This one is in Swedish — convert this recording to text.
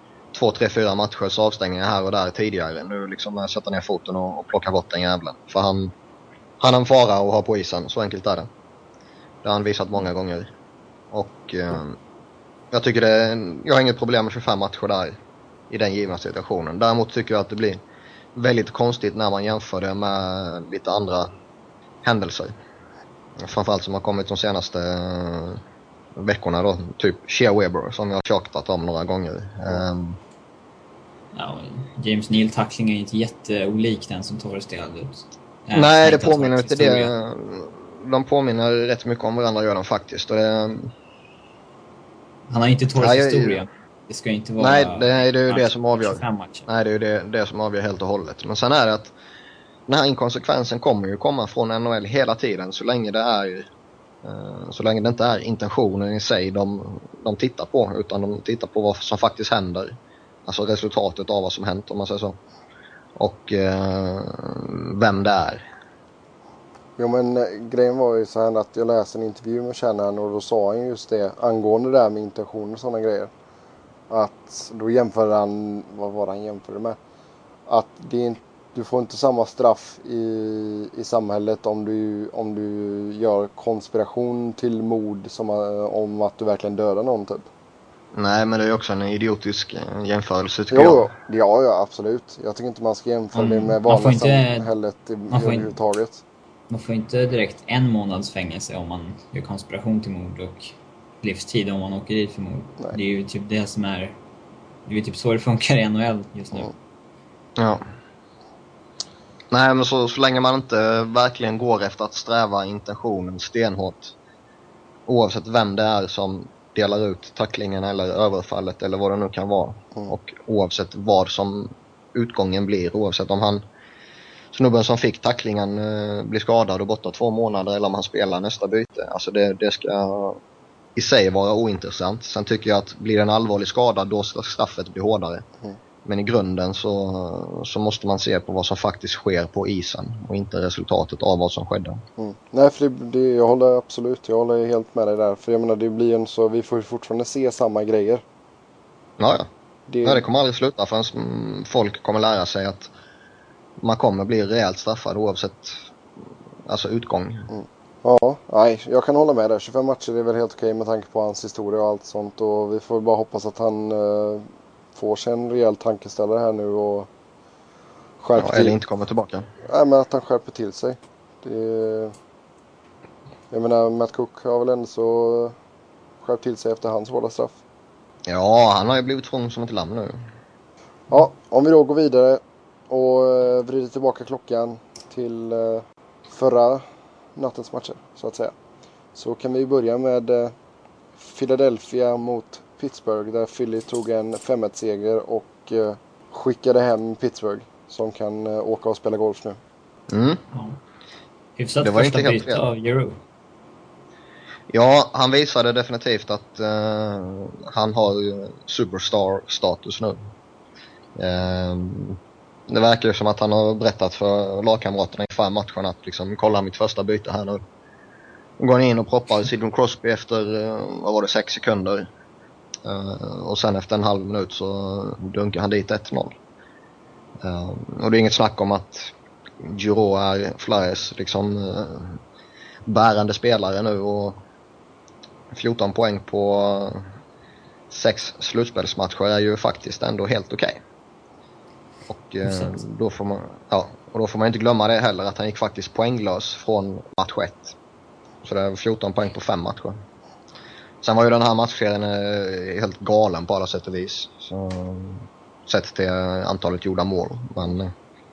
två, tre, fyra matchers avstängningar här och där tidigare. Nu liksom eh, sätta ner foten och, och plocka bort den jävlen. För han, han är en fara att ha på isen, så enkelt är det. Det har han visat många gånger. Och eh, jag tycker det, jag har inget problem med 25 matcher där i den givna situationen. Däremot tycker jag att det blir väldigt konstigt när man jämför det med lite andra händelser. Framförallt som har kommit de senaste eh, veckorna då. Typ Shea Weber som jag har tjatat om några gånger. Um, ja, James Neal-tackling är inte jätteolik den som Torres delade ut. Nej, det påminner inte det. De påminner rätt mycket om varandra gör de faktiskt. Det, han har inte Torres historia. Det ska inte vara... Nej, det är ju det som avgör. Nej, det är ju det, det som avgör helt och hållet. Men sen är det att den här inkonsekvensen kommer ju komma från NHL hela tiden så länge det är uh, så länge det inte är intentionen i sig de, de tittar på utan de tittar på vad som faktiskt händer. Alltså resultatet av vad som hänt om man säger så. Och eh, vem det är. Jo men eh, grejen var ju så här att jag läste en intervju med Shannon och då sa han just det angående det här med intentioner och sådana grejer. Att då jämförde han, vad var det han jämförde med? Att det är, du får inte samma straff i, i samhället om du, om du gör konspiration till mord som eh, om att du verkligen dödar någon typ. Nej, men det är också en idiotisk eh, jämförelse tycker jo, jag. Ja, ja, absolut. Jag tycker inte man ska jämföra mm, det med vanliga samhället i, man får överhuvudtaget. Man får inte direkt en månads fängelse om man gör konspiration till mord och livstid om man åker dit för mord. Det är ju typ det som är... Det är ju typ så det funkar i NHL just nu. Ja. Nej, men så, så länge man inte verkligen går efter att sträva intentionen stenhårt oavsett vem det är som delar ut tacklingen eller överfallet eller vad det nu kan vara. Mm. Och oavsett vad som utgången blir, oavsett om han snubben som fick tacklingen eh, blir skadad och borta två månader eller om han spelar nästa byte. Alltså det, det ska i sig vara ointressant. Sen tycker jag att blir det en allvarlig skada då ska straffet bli hårdare. Mm. Men i grunden så, så måste man se på vad som faktiskt sker på isen och inte resultatet av vad som skedde. Mm. Nej, för det, det, jag håller absolut, jag håller helt med dig där. För jag menar, det blir en så, vi får fortfarande se samma grejer. Ja, ja. Det... Nej, det kommer aldrig sluta förrän folk kommer lära sig att man kommer bli rejält straffad oavsett alltså utgång. Mm. Ja, nej, jag kan hålla med där. 25 matcher är väl helt okej med tanke på hans historia och allt sånt. Och vi får bara hoppas att han uh, får sig en rejäl tankeställare här nu och skärper ja, till. Eller inte kommer tillbaka. Nej, men att han skärper till sig. Det... Jag menar, Matt Cook har väl ändå så skärpt till sig efter hans hårda straff. Ja, han har ju blivit tvungen som ett lamm nu. Ja, om vi då går vidare och uh, vrider tillbaka klockan till uh, förra nattens matcher så att säga. Så kan vi börja med eh, Philadelphia mot Pittsburgh där Philly tog en 5-1-seger och eh, skickade hem Pittsburgh som kan eh, åka och spela golf nu. Mm. Ja. Hyfsat det var första inte byte av Euro. Ja, han visade definitivt att uh, han har superstar-status nu. Uh, det verkar ju som att han har berättat för lagkamraterna inför matchen att liksom, kolla mitt första byte här nu. Går in och proppar Sidney Crosby efter, eh, vad var det, sex sekunder. Uh, och sen efter en halv minut så dunkar han dit 1-0. Uh, och det är inget snack om att Giro är Flyers liksom uh, bärande spelare nu och 14 poäng på sex slutspelsmatcher är ju faktiskt ändå helt okej. Okay. Och, eh, då får man, ja, och då får man inte glömma det heller att han gick faktiskt poänglös från match 1. Så det är 14 poäng på fem matcher. Sen var ju den här matchserien eh, helt galen på alla sätt och vis. Så, sett till antalet gjorda mål. Men